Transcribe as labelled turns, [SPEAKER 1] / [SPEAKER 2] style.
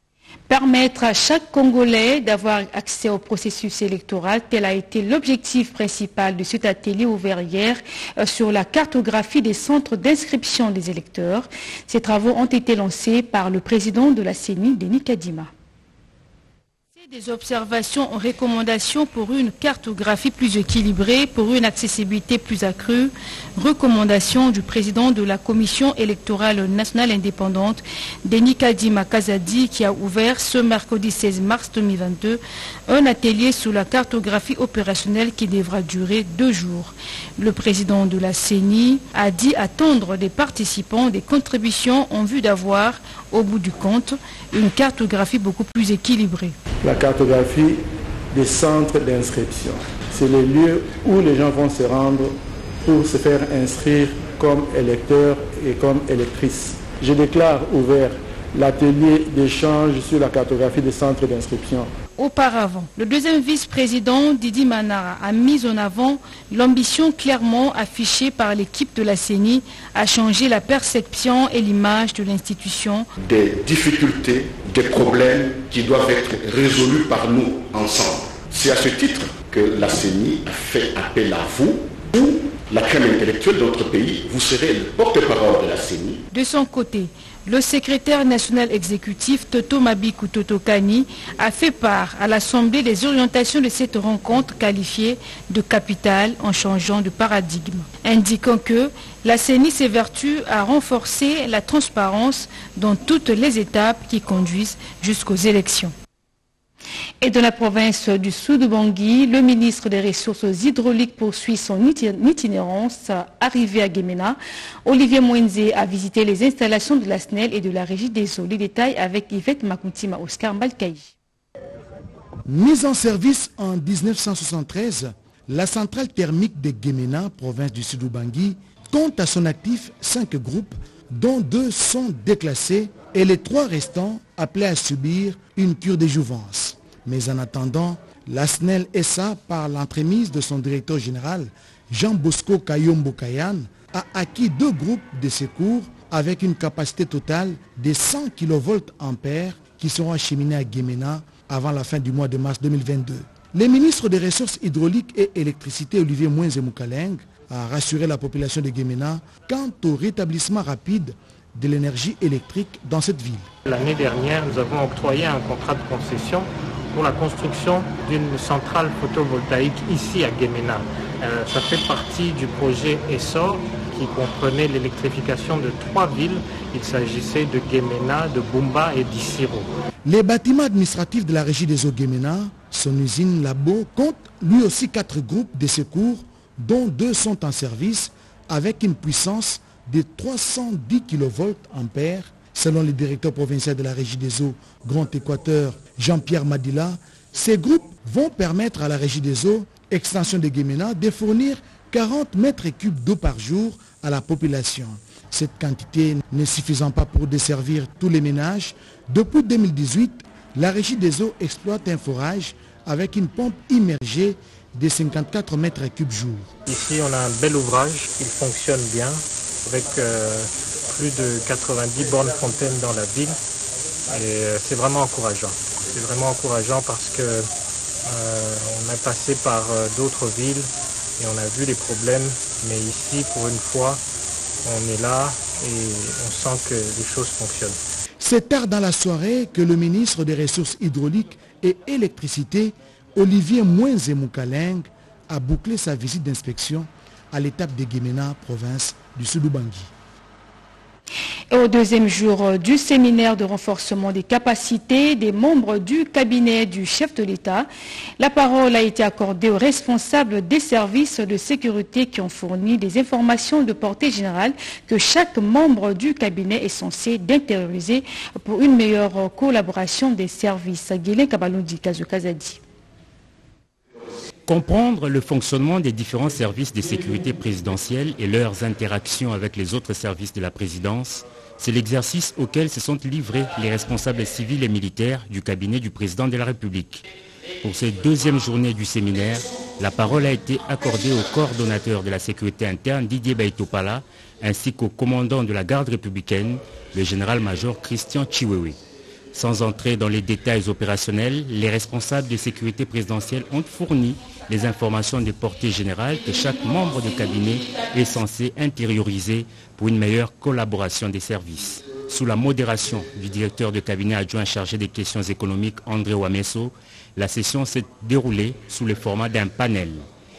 [SPEAKER 1] Permettre à chaque Congolais d'avoir accès au processus électoral, tel a été l'objectif principal de cet atelier ouvert hier euh, sur la cartographie des centres d'inscription des électeurs. Ces travaux ont été lancés par le président de la CENI, Denis Kadima. Des observations en recommandations pour une cartographie plus équilibrée, pour une accessibilité plus accrue, recommandations du président de la Commission électorale nationale indépendante, Denis Kadima Kazadi, qui a ouvert ce mercredi 16 mars 2022 un atelier sur la cartographie opérationnelle qui devra durer deux jours. Le président de la CENI a dit attendre des participants des contributions en vue d'avoir, au bout du compte, une cartographie beaucoup plus équilibrée
[SPEAKER 2] la cartographie des centres d'inscription. C'est le lieu où les gens vont se rendre pour se faire inscrire comme électeurs et comme électrices. Je déclare ouvert l'atelier d'échange sur la cartographie des centres d'inscription
[SPEAKER 1] auparavant. Le deuxième vice-président, Didi Manara, a mis en avant l'ambition clairement affichée par l'équipe de la CENI à changer la perception et l'image de l'institution.
[SPEAKER 3] Des difficultés, des problèmes qui doivent être résolus par nous ensemble. C'est à ce titre que la CENI a fait appel à vous la crème intellectuelle de pays. Vous serez le porte-parole de la CENI.
[SPEAKER 1] De son côté, le secrétaire national exécutif Toto Mabiku Toto Kani a fait part à l'Assemblée des orientations de cette rencontre qualifiée de capitale en changeant de paradigme, indiquant que la CENI s'évertue à renforcer la transparence dans toutes les étapes qui conduisent jusqu'aux élections. Et dans la province du Sud-Bangui, le ministre des Ressources hydrauliques poursuit son itinérance. Arrivé à Guémena, Olivier Mouenze a visité les installations de la SNEL et de la Régie des eaux. Les détails avec Yvette Makuntima Oscar Mbalkaï.
[SPEAKER 4] Mise en service en 1973, la centrale thermique de Guémena, province du Sud-Bangui, compte à son actif cinq groupes, dont deux sont déclassés et les trois restants appelés à subir une cure de jouvence. Mais en attendant, la SNEL SA, par l'entremise de son directeur général, Jean Bosco Kayombo Kayan, a acquis deux groupes de secours avec une capacité totale de 100 kV ampères qui seront acheminés à Guémena avant la fin du mois de mars 2022. Le ministre des Ressources hydrauliques et électricité, Olivier Mouenze Moukaleng, a rassuré la population de Guémena quant au rétablissement rapide de l'énergie électrique dans cette ville.
[SPEAKER 5] L'année dernière, nous avons octroyé un contrat de concession pour la construction d'une centrale photovoltaïque ici à Guémena. Euh, ça fait partie du projet ESSOR qui comprenait l'électrification de trois villes. Il s'agissait de Guémena, de Bumba et d'Issiro.
[SPEAKER 4] Les bâtiments administratifs de la régie des eaux Guémena, son usine Labo, compte lui aussi quatre groupes de secours dont deux sont en service avec une puissance de 310 kV ampères, selon le directeur provincial de la Régie des eaux Grand Équateur, Jean-Pierre Madila. Ces groupes vont permettre à la Régie des eaux, extension de Guémena, de fournir 40 mètres cubes d'eau par jour à la population. Cette quantité ne suffisant pas pour desservir tous les ménages, depuis 2018, la Régie des eaux exploite un forage avec une pompe immergée de 54 mètres cubes jour.
[SPEAKER 5] Ici, on a un bel ouvrage, il fonctionne bien, avec euh, plus de 90 bornes fontaines dans la ville. Et euh, c'est vraiment encourageant. C'est vraiment encourageant parce que euh, on est passé par d'autres villes et on a vu les problèmes. Mais ici, pour une fois, on est là et on sent que les choses fonctionnent.
[SPEAKER 4] C'est tard dans la soirée que le ministre des Ressources hydrauliques et électricité Olivier Mouenze Moukaleng a bouclé sa visite d'inspection à l'étape de Guémena, province du Sud-Bangui.
[SPEAKER 1] Au deuxième jour du séminaire de renforcement des capacités des membres du cabinet du chef de l'État, la parole a été accordée aux responsables des services de sécurité qui ont fourni des informations de portée générale que chaque membre du cabinet est censé d'intérioriser pour une meilleure collaboration des services. Guélin Kabalundi, Kazadi.
[SPEAKER 6] Comprendre le fonctionnement des différents services de sécurité présidentielle et leurs interactions avec les autres services de la présidence, c'est l'exercice auquel se sont livrés les responsables civils et militaires du cabinet du président de la République. Pour cette deuxième journée du séminaire, la parole a été accordée au coordonnateur de la sécurité interne Didier Baitopala ainsi qu'au commandant de la garde républicaine, le général-major Christian Chiwewe. Sans entrer dans les détails opérationnels, les responsables de sécurité présidentielle ont fourni les informations de portée générale que chaque membre de cabinet est censé intérioriser pour une meilleure collaboration des services. Sous la modération du directeur de cabinet adjoint chargé des questions économiques André Wameso, la session s'est déroulée sous le format d'un panel.